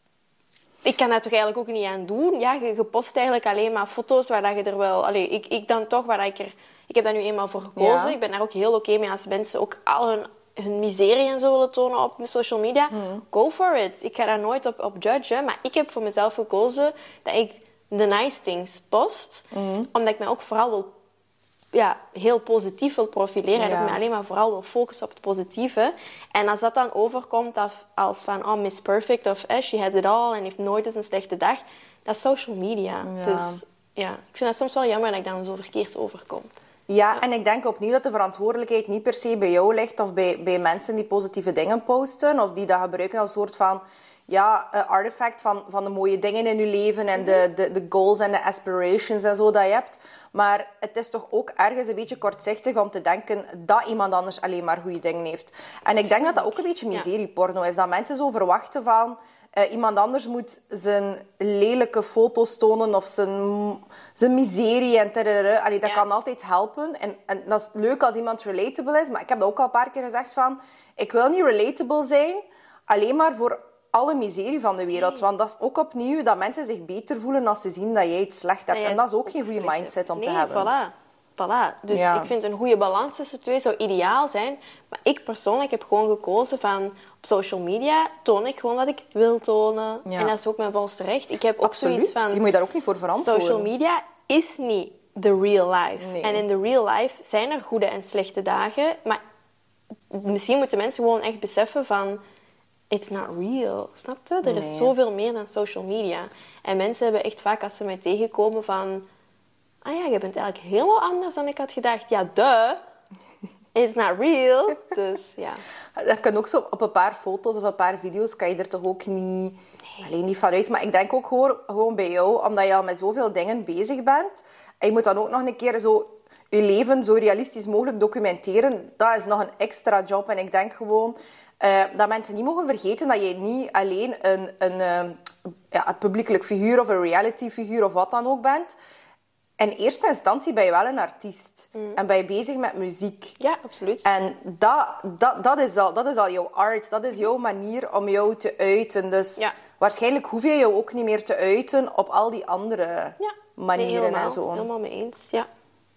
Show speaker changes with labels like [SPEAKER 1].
[SPEAKER 1] ik kan daar toch eigenlijk ook niet aan doen. Ja, je, je post eigenlijk alleen maar foto's waar dat je er wel... Allee, ik, ik dan toch, waar dat ik er... Ik heb daar nu eenmaal voor gekozen.
[SPEAKER 2] Ja.
[SPEAKER 1] Ik ben daar ook heel oké mee als mensen ook al hun, hun miserie en zo willen tonen op mijn social media.
[SPEAKER 2] Hmm.
[SPEAKER 1] Go for it. Ik ga daar nooit op, op judgen. Maar ik heb voor mezelf gekozen dat ik de nice things post.
[SPEAKER 2] Hmm.
[SPEAKER 1] Omdat ik mij ook vooral wil ja, heel positief wil profileren en
[SPEAKER 2] Ja.
[SPEAKER 1] ook me alleen maar vooral wil focussen op het positieve. En als dat dan overkomt als, als van oh, Miss Perfect of eh, she has it all en heeft nooit eens een slechte dag, dat is social media.
[SPEAKER 2] Ja.
[SPEAKER 1] Dus ja, ik vind dat soms wel jammer dat ik dan zo verkeerd overkom.
[SPEAKER 2] Ja, en ik denk opnieuw dat de verantwoordelijkheid niet per se bij jou ligt of bij, bij mensen die positieve dingen posten of die dat gebruiken als een soort van ja, artefact van, van de mooie dingen in je leven en de, de, de goals en de aspirations en zo dat je hebt. Maar het is toch ook ergens een beetje kortzichtig om te denken dat iemand anders alleen maar goede dingen heeft. En ik denk dat dat ook een beetje miserieporno is. Dat mensen zo verwachten van... eh, iemand anders moet zijn lelijke foto's tonen of zijn, zijn miserie en. Allee, dat
[SPEAKER 1] Ja.
[SPEAKER 2] kan altijd helpen. En, en dat is leuk als iemand relatable is. Maar ik heb dat ook al een paar keer gezegd van... Ik wil niet relatable zijn alleen maar voor alle miserie van de wereld. Want dat is ook opnieuw dat mensen zich beter voelen als ze zien dat jij iets slecht hebt.
[SPEAKER 1] Jij
[SPEAKER 2] en dat is ook geen goede mindset om te hebben.
[SPEAKER 1] Voilà. Voilà. Dus
[SPEAKER 2] Ja.
[SPEAKER 1] ik vind een goede balans tussen twee zou ideaal zijn. Maar ik persoonlijk heb gewoon gekozen van op social media toon ik gewoon wat ik wil tonen.
[SPEAKER 2] Ja.
[SPEAKER 1] En dat is ook mijn volste recht. Ik heb ook
[SPEAKER 2] Absoluut.
[SPEAKER 1] zoiets van
[SPEAKER 2] Je moet je daar ook niet voor verantwoorden.
[SPEAKER 1] social media is niet the real life.
[SPEAKER 2] Nee.
[SPEAKER 1] En in the real life zijn er goede en slechte dagen. Maar misschien moeten mensen gewoon echt beseffen van... It's not real. Snap je? Er is zoveel meer dan social media. En mensen hebben echt vaak als ze mij tegenkomen van... Ah ja, je bent eigenlijk helemaal anders dan ik had gedacht. Ja, duh. It's not real. Dus ja.
[SPEAKER 2] Dat kan ook zo op een paar foto's of een paar video's kan je er toch ook niet, alleen niet van uit. Maar ik denk ook gewoon, gewoon bij jou, omdat je al met zoveel dingen bezig bent. En je moet dan ook nog een keer zo je leven zo realistisch mogelijk documenteren. Dat is nog een extra job. En ik denk gewoon eh, dat mensen niet mogen vergeten dat je niet alleen een, een, eh, ja, een publiekelijk figuur of een reality figuur of wat dan ook bent. In eerste instantie ben je wel een artiest. En ben je bezig met muziek.
[SPEAKER 1] Ja, absoluut.
[SPEAKER 2] En dat, dat, dat, is al, dat is al jouw art. Dat is jouw manier om jou te uiten. Dus
[SPEAKER 1] Ja.
[SPEAKER 2] waarschijnlijk hoef je jou ook niet meer te uiten op al die andere
[SPEAKER 1] Ja,
[SPEAKER 2] manieren en zo.
[SPEAKER 1] Helemaal mee eens, ja.